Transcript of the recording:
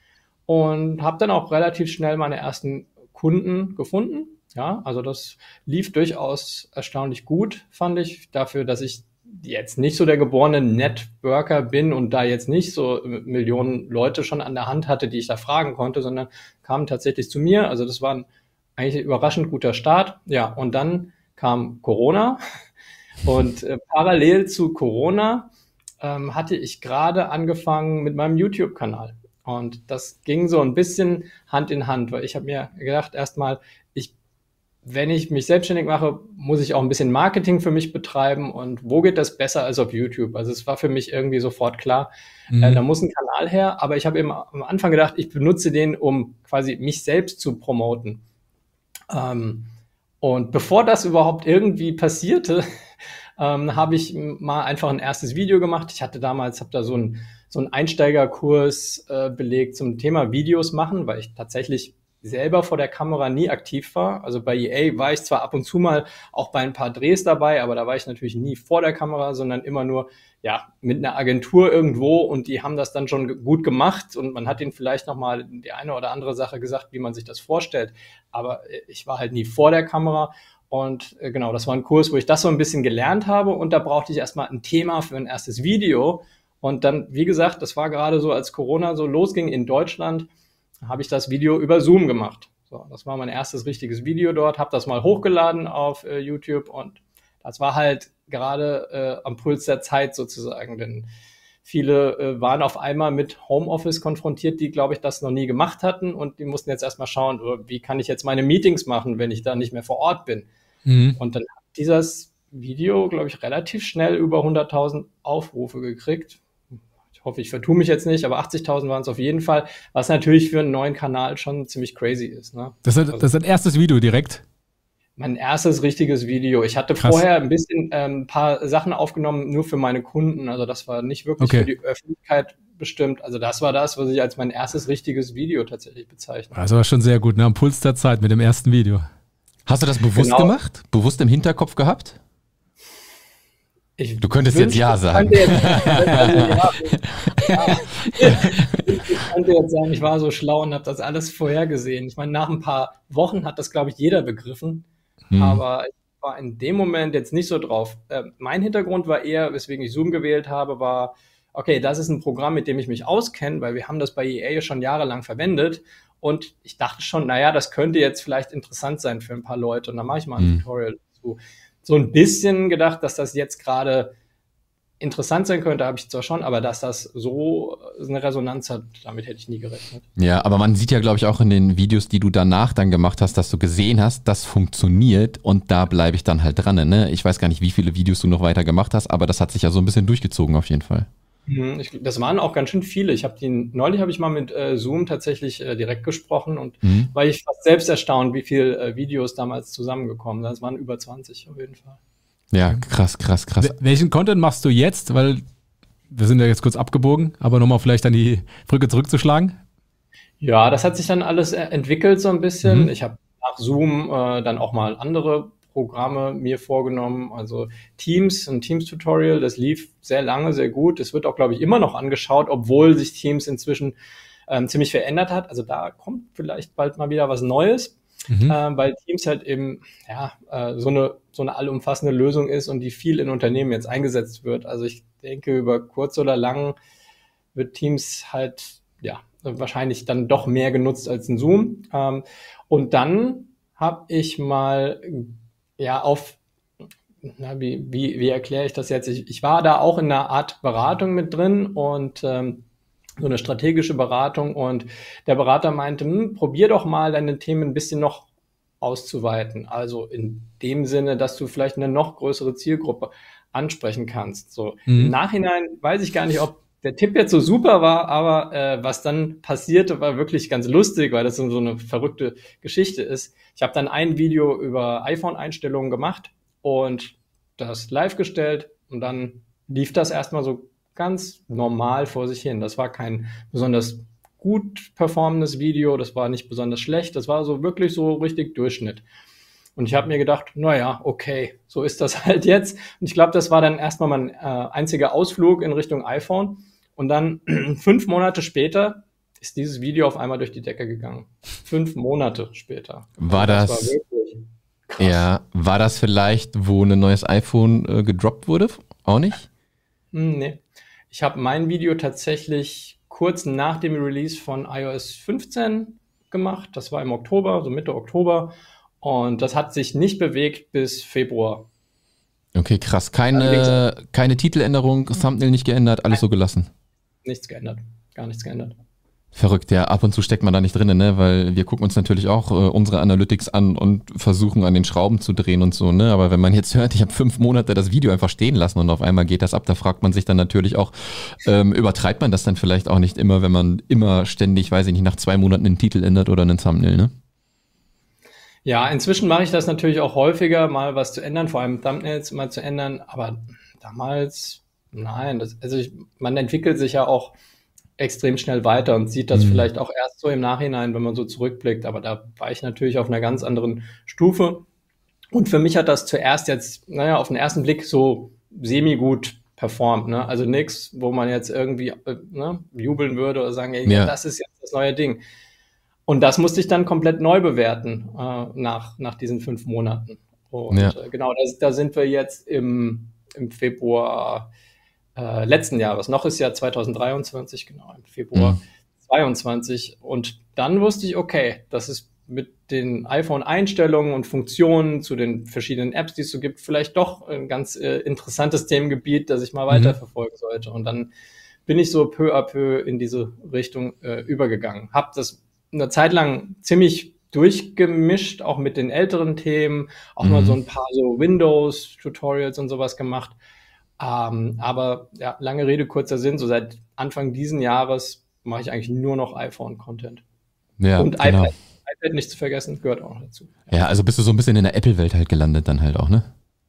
und habe dann auch relativ schnell meine ersten Kunden gefunden. Ja, also das lief durchaus erstaunlich gut, fand ich, dafür, dass ich jetzt nicht so der geborene Networker bin und da jetzt nicht so Millionen Leute schon an der Hand hatte, die ich da fragen konnte, sondern kamen tatsächlich zu mir. Also das war ein eigentlich überraschend guter Start. Ja, und dann kam Corona und äh, parallel zu Corona ähm, hatte ich gerade angefangen mit meinem YouTube-Kanal. Und das ging so ein bisschen Hand in Hand, weil ich habe mir gedacht, erstmal, ich, wenn ich mich selbstständig mache, muss ich auch ein bisschen Marketing für mich betreiben. Und wo geht das besser als auf YouTube? Also es war für mich irgendwie sofort klar, mhm. äh, da muss ein Kanal her. Aber ich habe eben am Anfang gedacht, ich benutze den, um quasi mich selbst zu promoten. Ähm, und bevor das überhaupt irgendwie passierte, ähm, habe ich mal einfach ein erstes Video gemacht. Ich hatte damals, habe da so ein so einen Einsteigerkurs äh, belegt zum Thema Videos machen, weil ich tatsächlich selber vor der Kamera nie aktiv war. Also bei EA war ich zwar ab und zu mal auch bei ein paar Drehs dabei, aber da war ich natürlich nie vor der Kamera, sondern immer nur ja mit einer Agentur irgendwo und die haben das dann schon gut gemacht und man hat ihnen vielleicht noch mal die eine oder andere Sache gesagt, wie man sich das vorstellt. Aber äh, ich war halt nie vor der Kamera und äh, genau, das war ein Kurs, wo ich das so ein bisschen gelernt habe und da brauchte ich erstmal ein Thema für ein erstes Video und dann, wie gesagt, das war gerade so, als Corona so losging in Deutschland habe ich das Video über Zoom gemacht. So, das war mein erstes richtiges Video dort, habe das mal hochgeladen auf äh, YouTube und das war halt gerade äh, am Puls der Zeit sozusagen, denn viele äh, waren auf einmal mit Homeoffice konfrontiert, die, glaube ich, das noch nie gemacht hatten und die mussten jetzt erstmal schauen, oh, wie kann ich jetzt meine Meetings machen, wenn ich da nicht mehr vor Ort bin. Mhm. Und dann hat dieses Video, glaube ich, relativ schnell über 100.000 Aufrufe gekriegt ich hoffe, ich vertue mich jetzt nicht, aber 80.000 waren es auf jeden Fall, was natürlich für einen neuen Kanal schon ziemlich crazy ist. Ne? Das, ist, das ist ein erstes Video direkt? Mein erstes richtiges Video. Ich hatte Krass. vorher ein bisschen ähm, ein paar Sachen aufgenommen, nur für meine Kunden. Also das war nicht wirklich okay. für die Öffentlichkeit bestimmt. Also das war das, was ich als mein erstes richtiges Video tatsächlich bezeichne. Also war schon sehr gut, ne? Am Puls der Zeit mit dem ersten Video. Hast du das bewusst genau. gemacht? Bewusst im Hinterkopf gehabt? Ich du könntest wünschte, jetzt Ja sagen. Jetzt, ich könnte jetzt sagen, ich war so schlau und habe das alles vorhergesehen. Ich meine, nach ein paar Wochen hat das, glaube ich, jeder begriffen. Hm. Aber ich war in dem Moment jetzt nicht so drauf. Äh, mein Hintergrund war eher, weswegen ich Zoom gewählt habe, war, okay, das ist ein Programm, mit dem ich mich auskenne, weil wir haben das bei EA schon jahrelang verwendet. Und ich dachte schon, naja, das könnte jetzt vielleicht interessant sein für ein paar Leute. Und dann mache ich mal ein hm. Tutorial dazu so ein bisschen gedacht, dass das jetzt gerade interessant sein könnte, habe ich zwar schon, aber dass das so eine Resonanz hat, damit hätte ich nie gerechnet. Ja, aber man sieht ja, glaube ich, auch in den Videos, die du danach dann gemacht hast, dass du gesehen hast, das funktioniert und da bleibe ich dann halt dran. Ne? Ich weiß gar nicht, wie viele Videos du noch weiter gemacht hast, aber das hat sich ja so ein bisschen durchgezogen auf jeden Fall. Mhm, ich, das waren auch ganz schön viele. Ich habe die neulich habe ich mal mit äh, Zoom tatsächlich äh, direkt gesprochen und mhm. war ich fast selbst erstaunt, wie viele äh, Videos damals zusammengekommen sind. Das waren über 20 auf jeden Fall. Ja, krass, krass, krass. Welchen Content machst du jetzt? Weil wir sind ja jetzt kurz abgebogen, aber nochmal vielleicht an die Brücke zurückzuschlagen. Ja, das hat sich dann alles äh, entwickelt so ein bisschen. Mhm. Ich habe nach Zoom äh, dann auch mal andere Programme mir vorgenommen. Also Teams, ein Teams-Tutorial, das lief sehr lange, sehr gut. Es wird auch, glaube ich, immer noch angeschaut, obwohl sich Teams inzwischen ähm, ziemlich verändert hat. Also da kommt vielleicht bald mal wieder was Neues. Mhm. Äh, weil Teams halt eben ja äh, so eine so eine allumfassende Lösung ist und die viel in Unternehmen jetzt eingesetzt wird. Also ich denke über kurz oder lang wird Teams halt ja wahrscheinlich dann doch mehr genutzt als ein Zoom. Ähm, und dann habe ich mal ja auf, na, wie, wie, wie erkläre ich das jetzt? Ich, ich war da auch in einer Art Beratung mit drin und ähm, so eine strategische Beratung und der Berater meinte, hm, probier doch mal deine Themen ein bisschen noch auszuweiten. Also in dem Sinne, dass du vielleicht eine noch größere Zielgruppe ansprechen kannst. So mhm. im Nachhinein weiß ich gar nicht, ob der Tipp jetzt so super war, aber äh, was dann passierte, war wirklich ganz lustig, weil das so eine verrückte Geschichte ist. Ich habe dann ein Video über iPhone-Einstellungen gemacht und das live gestellt und dann lief das erstmal so ganz normal vor sich hin. Das war kein besonders gut performendes Video, das war nicht besonders schlecht, das war so wirklich so richtig Durchschnitt. Und ich habe mir gedacht, naja, okay, so ist das halt jetzt. Und ich glaube, das war dann erstmal mein äh, einziger Ausflug in Richtung iPhone. Und dann fünf Monate später ist dieses Video auf einmal durch die Decke gegangen. Fünf Monate später. War das, das war ja, war das vielleicht, wo ein neues iPhone äh, gedroppt wurde? Auch nicht? Hm, nee. Ich habe mein Video tatsächlich kurz nach dem Release von iOS 15 gemacht. Das war im Oktober, so Mitte Oktober. Und das hat sich nicht bewegt bis Februar. Okay, krass. Keine, keine Titeländerung, Thumbnail nicht geändert, alles so gelassen nichts geändert. Gar nichts geändert. Verrückt, ja. Ab und zu steckt man da nicht drin, ne? Weil wir gucken uns natürlich auch äh, unsere Analytics an und versuchen an den Schrauben zu drehen und so, ne? Aber wenn man jetzt hört, ich habe fünf Monate das Video einfach stehen lassen und auf einmal geht das ab, da fragt man sich dann natürlich auch, ähm, übertreibt man das dann vielleicht auch nicht immer, wenn man immer ständig, weiß ich nicht, nach zwei Monaten einen Titel ändert oder einen Thumbnail, ne? Ja, inzwischen mache ich das natürlich auch häufiger, mal was zu ändern, vor allem Thumbnails mal zu ändern, aber damals Nein, das, also ich, man entwickelt sich ja auch extrem schnell weiter und sieht das mhm. vielleicht auch erst so im Nachhinein, wenn man so zurückblickt. Aber da war ich natürlich auf einer ganz anderen Stufe. Und für mich hat das zuerst jetzt, naja, auf den ersten Blick so semi-gut performt. Ne? Also nichts, wo man jetzt irgendwie äh, ne, jubeln würde oder sagen, ey, ja. das ist jetzt das neue Ding. Und das musste ich dann komplett neu bewerten äh, nach, nach diesen fünf Monaten. Und ja. äh, genau, da, da sind wir jetzt im, im Februar äh, letzten Jahres. Noch ist ja 2023, genau, im Februar mhm. 22. Und dann wusste ich, okay, das ist mit den iPhone-Einstellungen und Funktionen zu den verschiedenen Apps, die es so gibt, vielleicht doch ein ganz äh, interessantes Themengebiet, das ich mal mhm. weiterverfolgen sollte. Und dann bin ich so peu à peu in diese Richtung äh, übergegangen. Hab das eine Zeit lang ziemlich durchgemischt, auch mit den älteren Themen, auch mhm. mal so ein paar so Windows-Tutorials und sowas gemacht. Ähm, aber ja, lange Rede, kurzer Sinn, so seit Anfang diesen Jahres mache ich eigentlich nur noch iPhone-Content. Ja, Und genau. iPad, iPad nicht zu vergessen, gehört auch noch dazu. Ja, also bist du so ein bisschen in der Apple-Welt halt gelandet dann halt auch, ne?